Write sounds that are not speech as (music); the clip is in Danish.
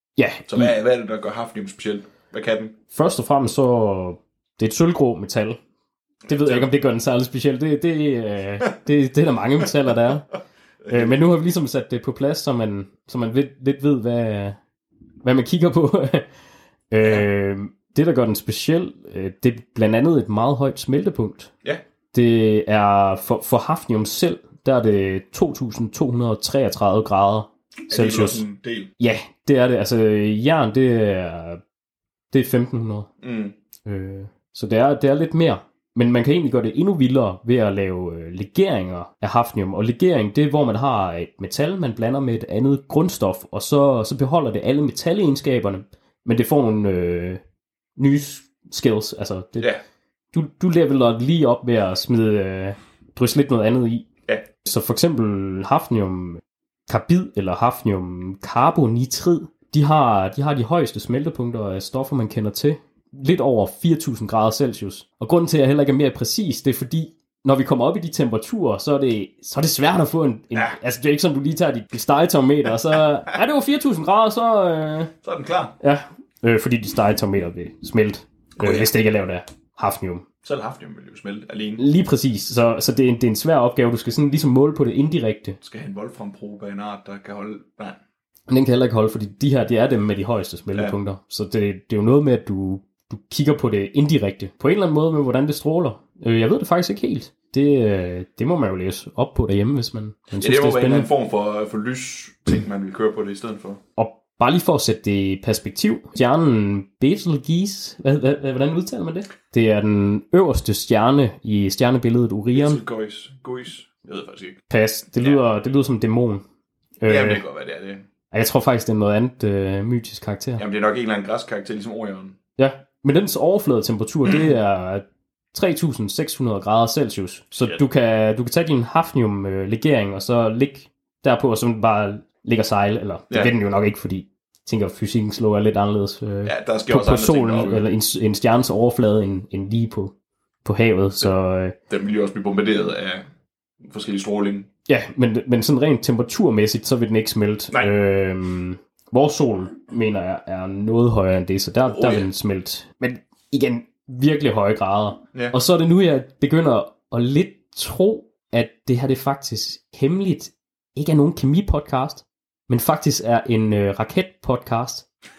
ja, Så hvad, hvad er det, der gør hafnium specielt? Hvad kan den? først og fremmest så... Det er et sølvgrå metal. Det ved jeg ikke, om det gør den særlig speciel. Det, det, øh, det, det er der mange metaller, der er. Øh, men nu har vi ligesom sat det på plads, så man, så man lidt, lidt ved, hvad, hvad man kigger på. (laughs) øh, det, der gør den speciel, øh, det er blandt andet et meget højt smeltepunkt. Ja. Det er for, for hafnium selv, der er det 2.233 grader Er det ikke Celsius. også en del? Ja, det er det. Altså, jern, det er, det er 1500. Mm. Øh, så det er, det er lidt mere. Men man kan egentlig gøre det endnu vildere ved at lave øh, legeringer af hafnium. Og legering, det er, hvor man har et metal, man blander med et andet grundstof, og så, så beholder det alle metalenskaberne, men det får nogle øh, nye skills. Altså, det, Ja. du, du leveler lige op ved at smide, øh, drysse lidt noget andet i. Ja. Så for eksempel hafnium karbid eller hafnium carbonitrid, de har, de har de højeste smeltepunkter af stoffer, man kender til. Lidt over 4000 grader Celsius. Og grunden til, at jeg heller ikke er mere præcis, det er fordi, når vi kommer op i de temperaturer, så er det, så er det svært at få en... en ja. Altså, det er ikke sådan, du lige tager dit stegetermometer, og så... Ja, det var 4000 grader, så... Øh, Så er den klar. ja, øh, fordi dit stegetermometer vil smelte, øh, hvis det ikke er lavet af hafnium. Selv hafnium vil jo smelte alene. Du Lige præcis. Så, så det, er en, det er en svær opgave. Du skal sådan ligesom måle på det indirekte. skal have en wolframprobe af en art, der kan holde... Nej. Men den kan heller ikke holde, fordi de her, det er dem med de højeste smeltepunkter. Ja. Så det, det er jo noget med, at du, du kigger på det indirekte. På en eller anden måde med, hvordan det stråler. Øh, jeg ved det faktisk ikke helt. Det, øh, det må man jo læse op på derhjemme, hvis man, man synes, Ja, det det må er være en eller anden spændende. form for, for lys ting, man vil køre på det i stedet for. Og bare lige for at sætte det i perspektiv. Stjernen Betelgeuse, hvad, hvad, hvad, hvordan udtaler man det? Det er den øverste stjerne i stjernebilledet Orion. Til Gøjs. Gøjs. Jeg ved faktisk ikke. Pas, det lyder, det lyder som en dæmon. Øh. Jamen, det kan godt være, det er det. Ej, Jeg tror faktisk, det er noget andet øh, mytisk karakter. Ja. Jamen, det er nok en eller anden græskarakter, ligesom Orion. ja. Men dens overfladetemperatur, det er 3600 grader Celsius. Så Shit. du kan, du kan tage din hafnium-legering, og så ligge derpå, og så den bare ligger sejl. Eller det Ja. ja. ved den jo nok ikke, fordi jeg tænker, at fysikkens lov er lidt anderledes øh, ja, Ja, der sker på, også på andre ting solen, deroppe. eller en, en stjernes overflade, end, end lige på på havet, så øh, Den ville jo også blive bombarderet af forskellige stråling. (laughs) ja, men, men sådan rent temperaturmæssigt, så vil den ikke smelte. Nej. Øhm, vores sol, mener jeg, er noget højere end det, så der, oh, der ja. vil den smelte. Men igen, virkelig høje grader. Ja. Og så er det nu, jeg begynder at lidt tro, at det her det faktisk hemmeligt ikke er nogen kemi-podcast, men faktisk er en øh, raket-podcast. (laughs)